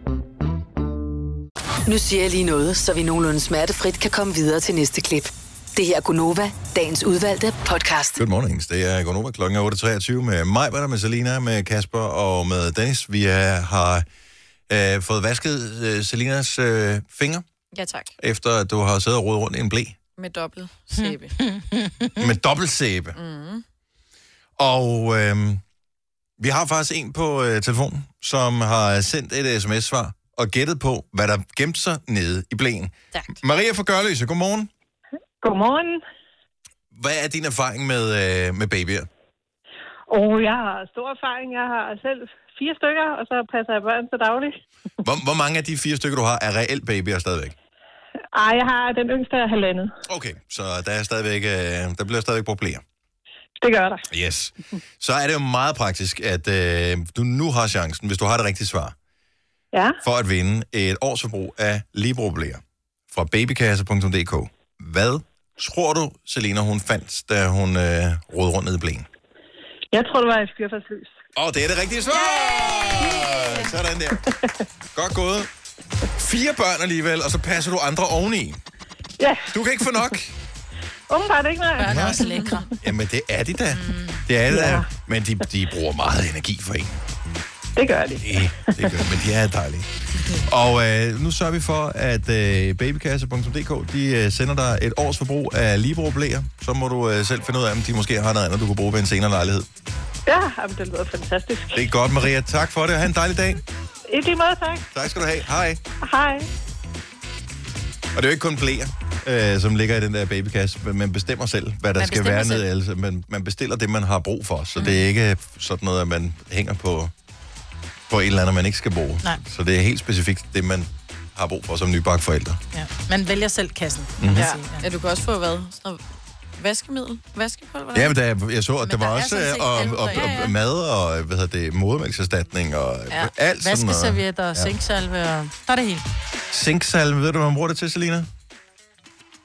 Nu siger jeg lige noget, så vi nogenlunde smertefrit kan komme videre til næste klip. Det her er Gunova, dagens udvalgte podcast. Good morning. Det er Gonova klokken er 8.23 med mig, med, med Selina, med Kasper og med Dennis. Vi er, har øh, fået vasket øh, Selinas øh, fingre, Ja, tak. efter at du har siddet og rodet rundt i en blæ Med dobbelt sæbe. Hmm. med dobbeltsæbe. mm. Og øh, vi har faktisk en på øh, telefonen, som har sendt et øh, sms-svar og gættet på, hvad der gemte sig nede i blæen. Stærkt. Maria fra Gørløse, godmorgen. Godmorgen. Hvad er din erfaring med, øh, med babyer? Og jeg har stor erfaring. Jeg har selv fire stykker, og så passer jeg børn til daglig. Hvor, hvor mange af de fire stykker, du har, er reelt babyer stadigvæk? Ej, jeg har den yngste af halvandet. Okay, så der, er stadigvæk, øh, der bliver stadigvæk problemer. Det gør der. Yes. Så er det jo meget praktisk, at øh, du nu har chancen, hvis du har det rigtige svar, Ja. for at vinde et års forbrug af Libroblæer fra babykasse.dk. Hvad tror du, Selina, hun fandt, da hun øh, rode rundt ned i blæen? Jeg tror, det var et fyrfærdslys. Og det er det rigtige svar! Sådan der. Godt gået. Fire børn alligevel, og så passer du andre oveni. Ja. Du kan ikke få nok. Åbenbart ikke, nej. Børn er også lækre. Jamen, det er de da. Det er det da. Men de, de bruger meget energi for en. Det gør de. Det, det gør de, men de er dejlige. Og øh, nu sørger vi for, at øh, babykasse.dk, de øh, sender dig et års forbrug af libro blæer. Så må du øh, selv finde ud af, om de måske har noget andet, du kan bruge ved en senere lejlighed. Ja, jamen, det lyder fantastisk. Det er godt, Maria. Tak for det, og have en dejlig dag. I lige måde, tak. Tak skal du have. Hej. Hej. Og det er jo ikke kun blæer, øh, som ligger i den der babykasse. men Man bestemmer selv, hvad der Man man skal bestemmer være selv. nede. i, Altså, man, man bestiller det, man har brug for. Så mm. det er ikke sådan noget, at man hænger på, på et eller andet, man ikke skal bruge. Nej. Så det er helt specifikt det, man har brug for som nybagt forældre. Ja. Man vælger selv kassen. Mhm. Ja. ja, du kan også få hvad? Sådan noget vaskemiddel? Vaskepulver? Ja, men der, jeg så, at der, der er var også sådan set øh, og, alt og, og, muligt. Ja, ja. mad og hvad hedder det, modermælkserstatning og ja. alt sådan noget. Vaskeservietter, ja. zinksalve og... Der er det hele. Zinksalve, ved du, hvad man bruger det til, Selina?